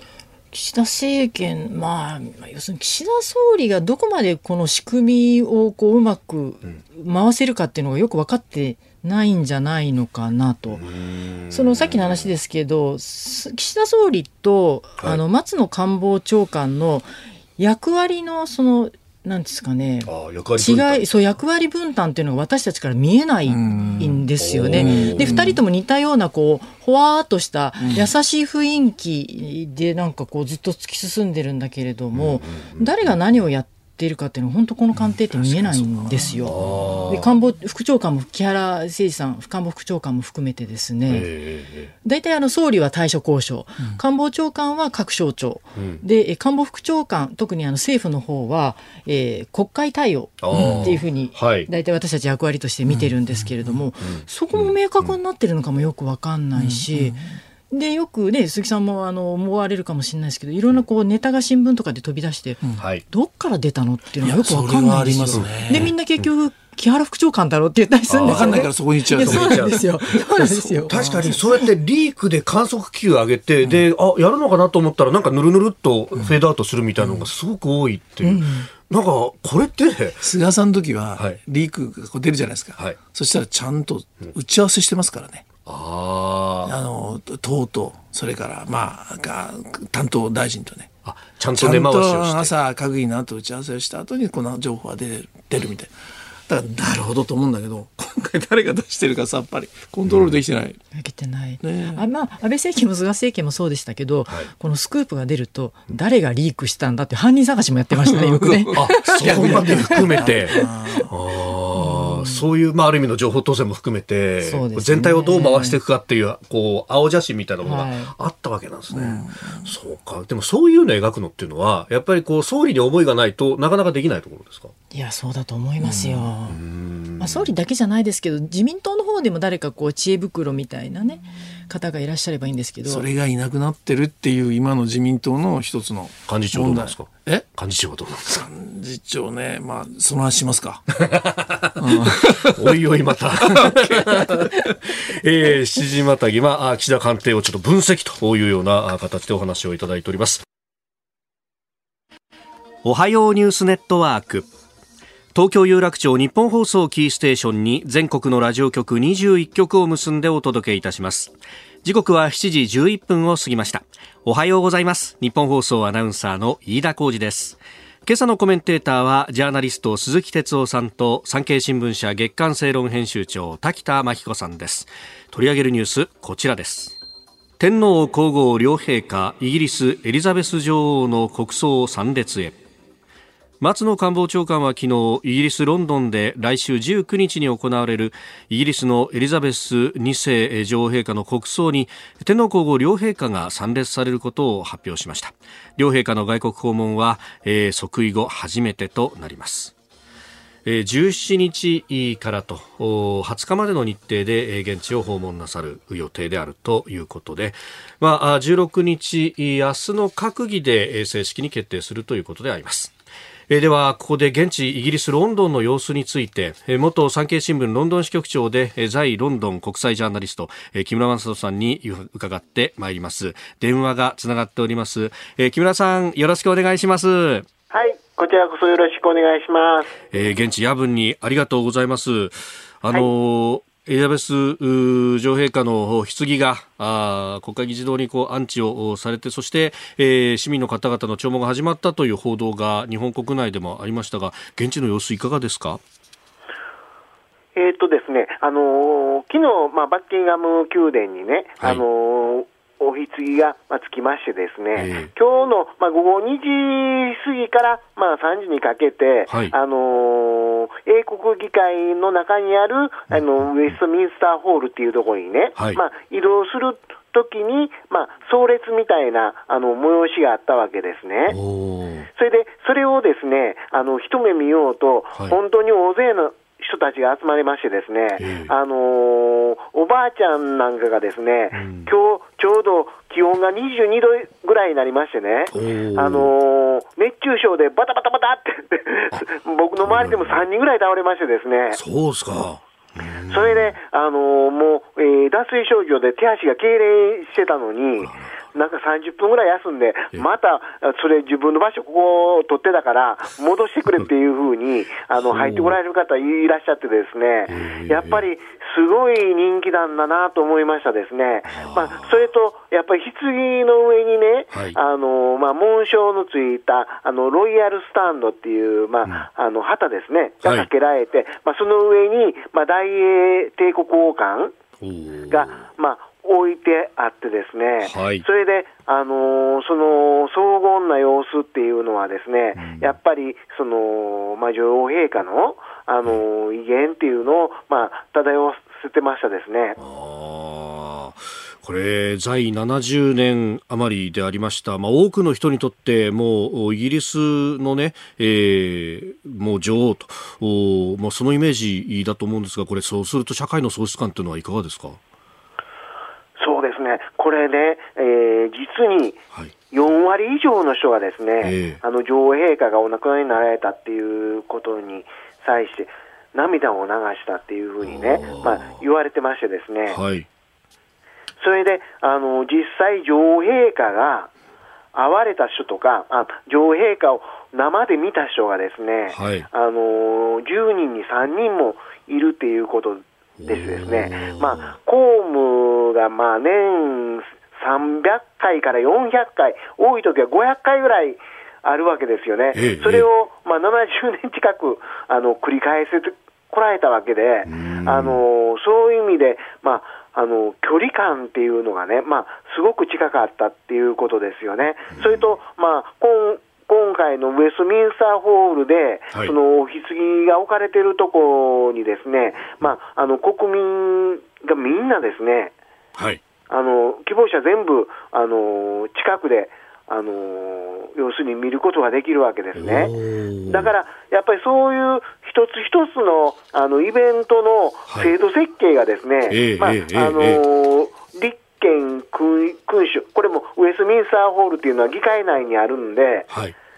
岸田政権、まあ、まあ要するに岸田総理がどこまでこの仕組みをこううまく回せるかっていうのがよく分かってないんじゃないのかなと。そのさっきの話ですけど、す岸田総理と、はい。あの松野官房長官の役割のそのなんですかね。違いそう役割分担っていうのが私たちから見えないんですよね。で2人とも似たようなこうほわーっとした優しい雰囲気でなんかこうずっと突き進んでるんだけれども、誰が何をやっているかっていうのは本当この官邸って見えないんですよ。で官房副長官も木原誠二さん官房副長官も含めてですね。ええ大体あの総理は対処交渉、官房長官は各省庁、でえ官房副長官特にあの政府の方は、えー国会対応っていうふうにはい。大体私たち役割として見てるんですけれども、そこも明確になってるのかもよくわかんないし。でよくね鈴木さんもあの思われるかもしれないですけどいろんなこうネタが新聞とかで飛び出して、はい。どっから出たのっていうのがよくわかんないんですよ。いやそれはありますね。でみんな結局木原副長官だろうって言ったりするんですよ、ね。分かんないからそこに行っちゃうそうなんですよ。そうなんですよ。確かにそうやってリークで観測気球上げて、であやるのかなと思ったらなんかぬるぬるっとフェードアウトするみたいなのがすごく多いっていう、なんかこれって菅さんの時ははい。リークがこう出るじゃないですか、はい。そしたらちゃんと打ち合わせしてますからね、ああの党とそれからまあが担当大臣とね。あちゃんと根回しをとして。朝閣議の後打ち合わせをした後にこの情報が出る出るみたいな。だからなるほどと思うんだけど今回誰が出してるかさっぱりコントロールできてない、できてない、ね。あまあ、安倍政権も菅政権もそうでしたけど、はい。このスクープが出ると誰がリークしたんだって犯人探しもやってましたね よくね。あそこまで含めて。ああそういう、まあ、ある意味の情報統制も含めて、ね。全体をどう回していくかっていうこう青写真みたいなものはい。があったわけなんですね、そうか。でもそういうのを描くのっていうのはやっぱりこう総理に思いがないとなかなかできないところですか？いやそうだと思いますよ。まあ、総理だけじゃないですけど自民党の方でも誰かこう知恵袋みたいなね方がいらっしゃればいいんですけどそれがいなくなってるっていう今の自民党の一つの幹事長どうなんですか？え？幹事長はどうなんですか？幹事長ねまあその話しますか おいおいまた。えー、7時またぎは、あ岸田官邸をちょっと分析というようなあ形でお話をいただいております。おはようニュースネットワーク。東京有楽町日本放送キーステーションに全国のラジオ局21局を結んでお届けいたします。時刻は7時11分を過ぎました。おはようございます。日本放送アナウンサーの飯田浩二です。今朝のコメンテーターはジャーナリスト鈴木哲夫さんと産経新聞社月刊正論編集長滝田真彦さんです取り上げるニュースこちらです天皇皇后両陛下イギリスエリザベス女王の国葬参列へ松野官房長官は昨日イギリス・ロンドンで来週19日に行われるイギリスのエリザベス2世女王陛下の国葬に天皇皇后両陛下が参列されることを発表しました両陛下の外国訪問は、えー即位後初めてとなります17日からと20日までの日程で現地を訪問なさる予定であるということで、まあ、16日明日の閣議で正式に決定するということであります。えー、では、ここで現地イギリス・ロンドンの様子について、えー、元産経新聞ロンドン支局長で、えー、在ロンドン国際ジャーナリスト、えー、木村正人さんに伺ってまいります。電話がつながっております。えー、木村さん、よろしくお願いします。はい、こちらこそよろしくお願いします。えー、現地夜分にありがとうございます。あのーはいエリザベス女王陛下の棺があ国会議事堂にこう安置をされてそして、えー、市民の方々の弔問が始まったという報道が日本国内でもありましたが現地の様子いかがですか？えーとですねあのー、昨日、まあ、バッキンガム宮殿にね、はい、あのーお棺がつきましてですね、えー、今日の、まあ、午後2時過ぎから、まあ、3時にかけて、はい、あのー、英国議会の中にある、あの、ウェストミンスターホールっていうところにね、はい、まあ、移動する時に、まあ、葬列みたいなあの催しがあったわけですね。それで、それをですね、あの一目見ようと、はい、本当に大勢の人たちが集まりましてですね、あのー、おばあちゃんなんかがですね、うん、今日ちょうど気温が22度ぐらいになりましてね、あのー、熱中症でバタバタバタって僕の周りでも3人ぐらい倒れましてですね。そうですか。それで、あのー、もう、えー、脱水症状で手足が痙攣してたのに、なんか30分ぐらい休んで、またそれ、自分の場所、ここを取ってたから、戻してくれっていうふうに あの入ってこられる方いらっしゃってですね、やっぱりすごい人気なんだなと思いましたですね。まあ、それと、やっぱり棺の上にね、はい、あの、まあ、紋章のついた、あの、ロイヤルスタンドっていう、まあ、あの、旗ですね、がかけられて、はい、まあ、その上に、まあ、大英帝国王冠が、まあ、置いてあってですね、はい、それで、あのー、その荘厳な様子っていうのはですね、うん、やっぱりその、まあ、女王陛下の、あのー、威厳っていうのを、まあ、漂わせてましたですね。これ、在70年余りでありました、まあ、多くの人にとって、もうイギリスのね、えー、もう女王と、おまあ、そのイメージだと思うんですが、これ、そうすると社会の喪失感というのはいかがですか？ですね、これね、えー、実に4割以上の人がですね、はい、あの女王陛下がお亡くなりになられたっていうことに際して、涙を流したっていうふうにね、まあ、言われてましてですね、はい、それであの実際、女王陛下が会われた人とか、あ女王陛下を生で見た人がですね、はい、あの10人に3人もいるっていうことですですね、まあ、公務がまあ年300回から400回、多い時は500回ぐらいあるわけですよね、ええ、それをまあ70年近くあの繰り返せてこられたわけで、あのそういう意味で、まあ、あの距離感っていうのがね、まあ、すごく近かったっていうことですよね。それと、まあ、今今回のウェストミンスターホールで、はい、そのお棺が置かれているところにですね、まあ、あの国民がみんなですね、はい、あの希望者全部あの近くであの要するに見ることができるわけですね。だから、やっぱりそういう一つ一つのあのイベントの制度設計がですね、まあ、あの立権君主、これもウェストミンスターホールっていうのは議会内にあるんで、はい、